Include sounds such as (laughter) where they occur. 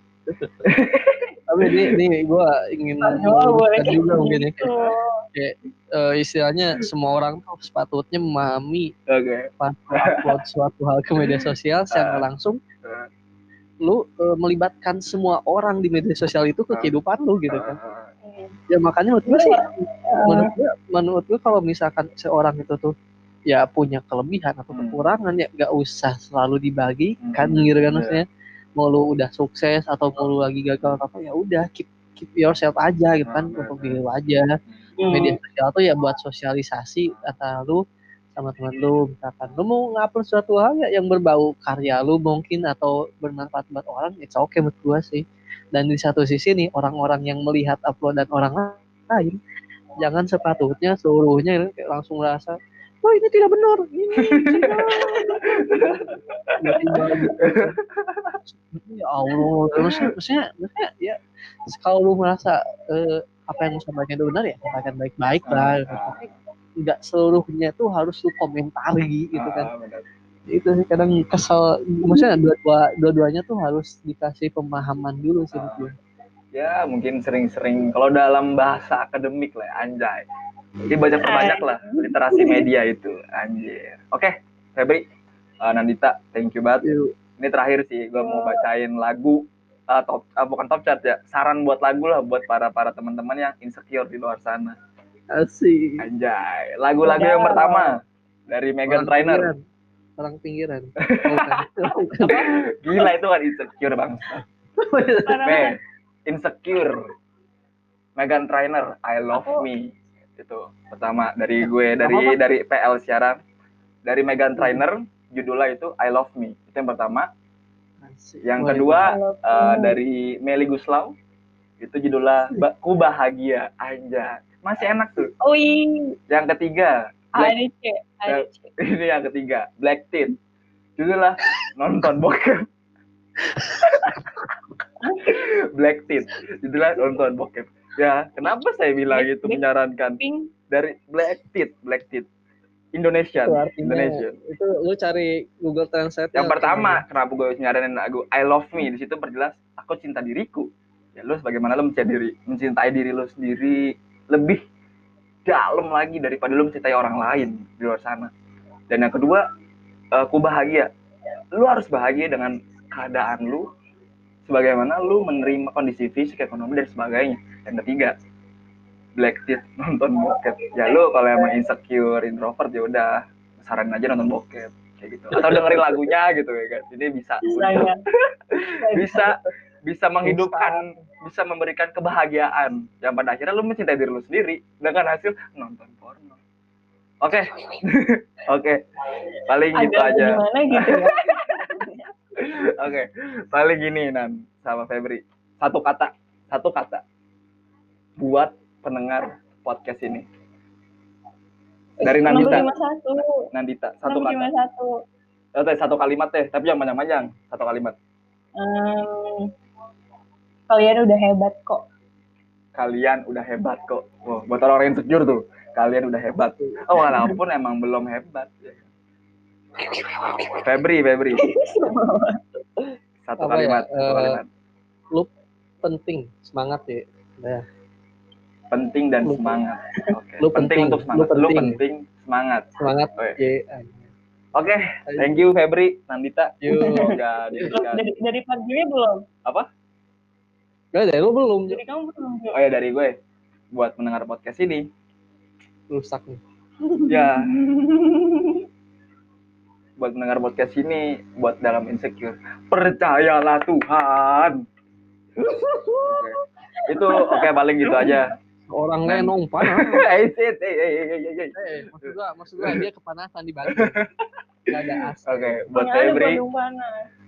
tapi ini ini gue ingin Oh, juga mungkin ya gitu. Eh, istilahnya semua orang tuh sepatutnya memahami Oke. pas upload suatu hal ke media sosial secara langsung lu eh, melibatkan semua orang di media sosial itu ke Ah. kehidupan lu gitu kan Hmm. ya makanya menurut gue sih menurut gue menurut gue kalau misalkan seorang itu tuh ya punya kelebihan atau Hmm. kekurangan ya nggak usah selalu dibagikan Hmm. gitu kan Iya. maksudnya mau lu udah sukses atau mau lu lagi gagal atau apa ya udah keep keep yourself aja gitu kan Hmm. untuk diri lu aja Hmm. media sosial tuh ya buat sosialisasi antara lu sama teman lu misalkan lu mau ngupload suatu hal ya yang berbau karya lu mungkin atau bermanfaat buat orang it's okay menurut gua sih dan di satu sisi nih orang-orang yang melihat uploadan orang lain jangan sepatutnya seluruhnya langsung merasa oh ini tidak benar ini (laughs) tidak." Tiba-tiba gitu. ya Allah terus maksudnya maksudnya ya kalau lu merasa eh, apa yang lu sampaikan itu benar ya sampaikan baik-baik lah gitu. Nggak seluruhnya tuh harus lu komentari gitu kan. Ah, benar. itu sih kadang kesel maksudnya dua-dua dua-duanya tuh harus dikasih pemahaman dulu sih gue. ya mungkin sering-sering kalau dalam bahasa akademik lah anjay. Jadi banyak perbanyak lah literasi media itu anjir. Oke Febri uh, Nandita thank you banget. Yuk. ini terakhir sih gue mau bacain lagu uh, top uh, bukan top chart ya saran buat lagu lah buat para para teman-teman yang insecure di luar sana asik anjay lagu-lagu yang pertama dari Megan pinggiran. orang pinggiran (laughs) Oh, gila itu kan insecure bang Parah Me, banget. insecure. Megan Trainor, I love Aku- me. Itu pertama dari gue dari dari PL siaran. Dari Megan Trainor, judulnya itu I love me. Itu yang pertama. Asik. Yang kedua eh, dari Meli Guslau. Itu judulnya Ku Bahagia. Anjay. Masih enak tuh. Ui, Yang ketiga, Black, ADC, ADC. (laughs) ini yang ketiga, Black Teen. Judulnya nonton bokep. (laughs) Black Teen. Judulnya nonton bokep. Ya, kenapa saya bilang Black- Black- menyarankan Pink, dari Black Teen, Black Teen. Indonesia, Itu artinya Indonesia. itu lu cari Google Translate Yang pertama, kenapa gue nyaranin lagu I Love Me di situ perjelas aku cinta diriku. Ya lu sebagaimana lu mencintai diri, mencintai diri lu sendiri lebih dalam lagi daripada lu mencintai orang lain di luar sana. Dan yang kedua, eh, aku bahagia. Lu harus bahagia dengan keadaan lu sebagaimana lu menerima kondisi fisik, ekonomi dan sebagainya. Yang ketiga, Black Tit (laughs) nonton bokep. Ya lu kalau emang insecure, introvert ya udah saranin aja nonton bokep kayak gitu. Atau dengerin lagunya gitu ya kan. Jadi bisa bisa ya. (laughs) bisa bisa menghidupkan bisa memberikan kebahagiaan. Yang pada akhirnya lu mencintai diri lu sendiri dengan hasil nonton porno. Oke. (laughs) Oke. Paling gitu Agak aja. gimana gitu ya. (laughs) oke. Paling gini nan sama Febri. Satu kata. Satu kata. Buat pendengar podcast ini. Dari Nandita. 651. Nandita satu kata. 651. Oh, satu kalimat teh tapi yang panjang-panjang satu kalimat. Hmm, kalian udah hebat kok. kalian udah hebat kok. Wah, buat orang insecure tuh, kalian udah hebat. Oh, walaupun emang belum hebat. ya. Febri, Febri. Satu Apa ya, kalimat, satu eh, kalimat. penting semangat ya Udah. Penting dan lu- semangat. Oke. lu Penting penting, untuk semangat. lu Lu penting. penting semangat. semangat Oke. ya Oke, thank you Febri, Nandita. Yuk. Semoga dari dari pagi belum? Gak ada lu belum. Jadi kamu belum. Oh ya dari gue, buat mendengar podcast ini, rusak nih. Ya. Buat mendengar podcast ini buat dalam insecure. Percayalah Tuhan. Oke. itu oke paling gitu aja. Orang Men. lenong panas (laughs) Eh, eh, eh, eh, eh, maksud gua maksud gua dia kepanasan di batu gak ada as. Oke buat Yang ada Febri.